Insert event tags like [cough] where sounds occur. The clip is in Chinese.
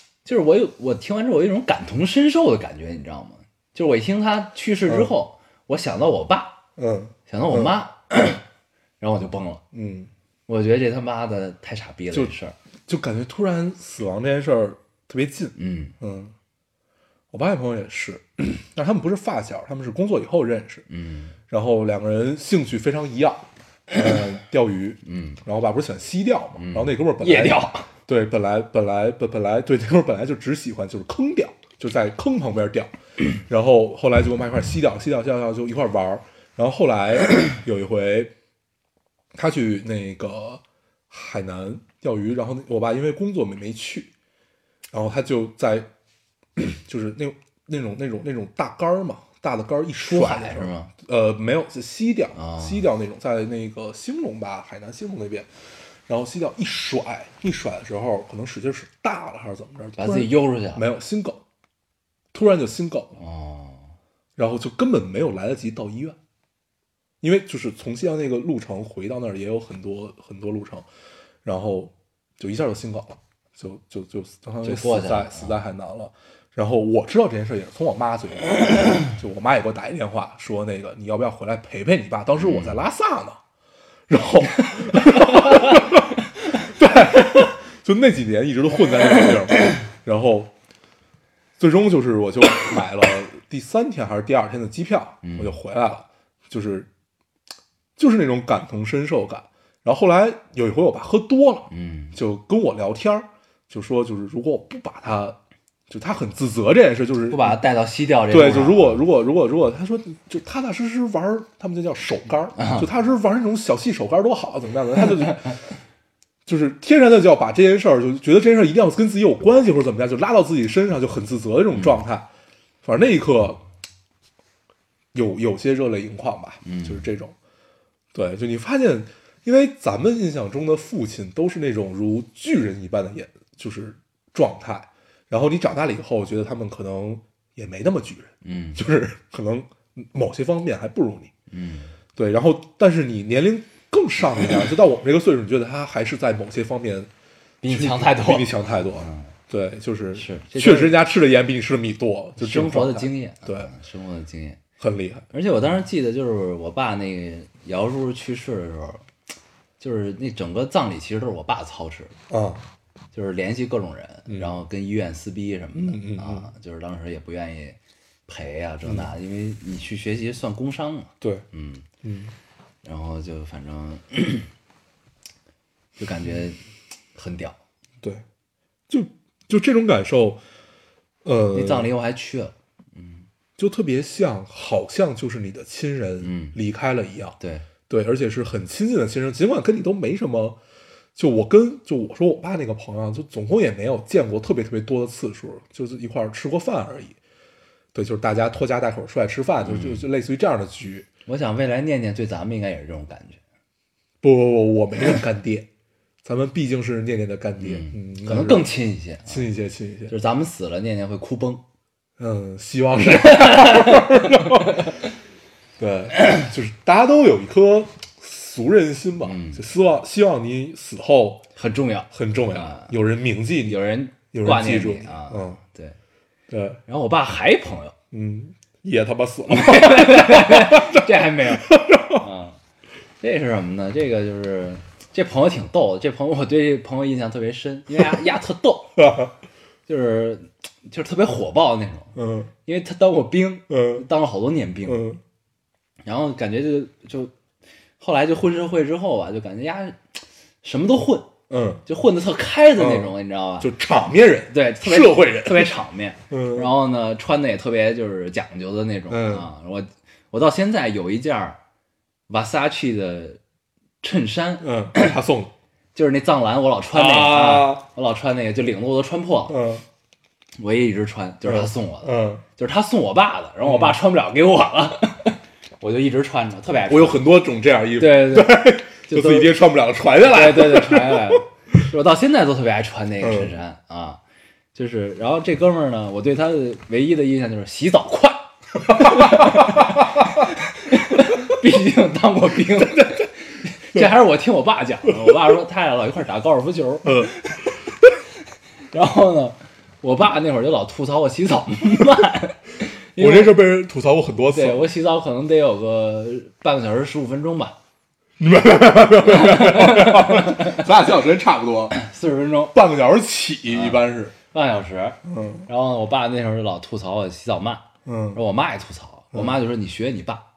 就是我有我听完之后我有一种感同身受的感觉，你知道吗？就是我一听他去世之后，我想到我爸，嗯想到我妈， [coughs] 然后我就崩了。嗯，我觉得这他妈的太傻逼了，就这事儿。就感觉突然死亡这件事儿特别近。嗯嗯，我爸那朋友也是， [clears throat] 但是他们不是发小，他们是工作以后认识，嗯然后两个人兴趣非常一样，嗯，钓鱼，嗯，然后我爸不是喜欢西钓嘛，然后那哥们儿本来夜钓，对，本来本来本本来对那会儿本来就只喜欢就是坑钓，就在坑旁 [clears throat] 边钓，然后后来就跟我妈一块儿西钓，西钓西钓西钓就一块儿玩儿然后后来有一回，他去那个海南钓鱼，然后我爸因为工作没没去，然后他就在就是那那种那种那种大杆儿嘛，大的杆儿一甩甩是吗？呃，没有，是西钓，啊西钓那种，在那个兴隆吧，海南兴隆那边，然后西钓一甩，一甩的时候，可能使劲使大了还是怎么着，把突然自己悠出去了。没有心梗，突然就心梗了，哦，然后就根本没有来得及到医院，因为就是从西钓那个路程回到那儿也有很多很多路程，然后就一下就心梗了，就就就相当于就死过去了在死在海南了。然后我知道这件事也是从我 [laughs] 妈嘴里，就我妈也给我打一电话说那个你要不要回来陪陪你爸？当时我在拉萨呢，然后， [laughs] 对，就那几年一直都混在那个地儿嘛，然后最终就是我就买了第三天还是第二天的机票，嗯我就回来了，就是就是那种感同身受感。然后后来有一回我爸喝多了，嗯就跟我聊天儿，就说就是如果我不把他，就他很自责这件事，就是不把他带到西钓这对，路就上如果如果如果如果他说就踏踏实实玩儿，他们就叫手杆儿，就踏踏实实玩儿那种小细手杆儿多好，怎么样的，他就就是天然的就要把这件事儿，就觉得这件事儿一定要跟自己有关系或者怎么样，就拉到自己身上，就很自责的这种状态。反正那一刻有有些热泪盈眶吧，就是这种。对，就你发现，因为咱们印象中的父亲都是那种如巨人一般的眼，就是状态。然后你长大了以后，觉得他们可能也没那么巨人，嗯就是可能某些方面还不如你。嗯对，然后但是你年龄更上一点儿，就到我们这个岁数，你觉得他还是在某些方面比你强太多比你强太多。对，就是是这确就是实人家吃的盐比你吃的米多，就这种生活的状态经验，对嗯生活的经验。很厉害。而且我当时记得，就是我爸那个姚叔叔去世的时候，就是那整个葬礼其实都是我爸操持的，啊，就是联系各种人，然后跟医院撕逼什么的、嗯嗯嗯嗯嗯啊，就是当时也不愿意赔啊这那，因为你去学习算工伤嘛，对，嗯，嗯，然后就反正 [laughs] 就感觉很屌。对，就就这种感受，呃那，葬礼我还去了，就特别像，好像就是你的亲人嗯离开了一样。对，对，而且是很亲近的亲人，尽管跟你都没什么。就我跟就我说我爸那个朋友，就总共也没有见过特别特别多的次数，就是一块儿吃过饭而已。对，就是大家拖家带口出来吃饭，嗯就就就类似于这样的局。我想未来念念对咱们应该也是这种感觉，不不不，我没认干爹，咱们毕竟是念念的干爹，嗯，可能更亲一些，亲一些，亲一些就。是咱们死了，念念会哭崩。嗯，希望是这样。对，就是大家都有一颗俗人心吧，嗯就希望希望你死后很重要，很重要啊，有人铭记你有。人有人挂记念住你啊，嗯，对。对，然后我爸还有朋友， [laughs] 嗯，也他妈死了。这还 [laughs] 没有，嗯，这是什么呢？这个就是这朋友挺逗的，这朋友我对这朋友印象特别深，因为丫丫特 [laughs] 逗，就是就是特别火爆那种，嗯因为他当过兵，嗯当了好多年兵，嗯然后感觉就就后来就混社会之后吧，就感觉丫什么都混，嗯，就混的特开的那种，你知道吧？就场面人。对，特别社会人特别场面。嗯然后呢，穿的也特别就是讲究的那种、嗯啊。我我到现在有一件儿 Versace 的衬衫，嗯，他送的。就是那藏蓝，我老穿那个、啊我老穿那个，就领子我都穿破了，嗯我也一直穿，就是他送我的，嗯，就是他送我爸的，然后我爸穿不了给我了， [laughs] 我就一直穿着，特别爱穿。我有很多种这样衣服，对对对， [laughs] 就都自己爹穿不了，嗯传下来对。对对，传下来了。就我到现在都特别爱穿那个衬衫、啊，就是，然后这哥们儿呢，我对他的唯一的印象就是洗澡快， [laughs] 毕竟当过兵。 [laughs] 这还是我听我爸讲的。我爸说他俩老一块儿打高尔夫球，嗯，然后呢，我爸那会儿就老吐槽我洗澡慢，因我为这事儿被人吐槽过很多次 [laughs] 对，我洗澡可能得有个半个小时十五分钟吧，咱俩洗澡时间差不多，四十分钟半个小时起一般是，半小时。嗯然后呢，我爸那时候就老吐槽我洗澡慢，然嗯后我妈也吐槽，我妈就说你学你爸，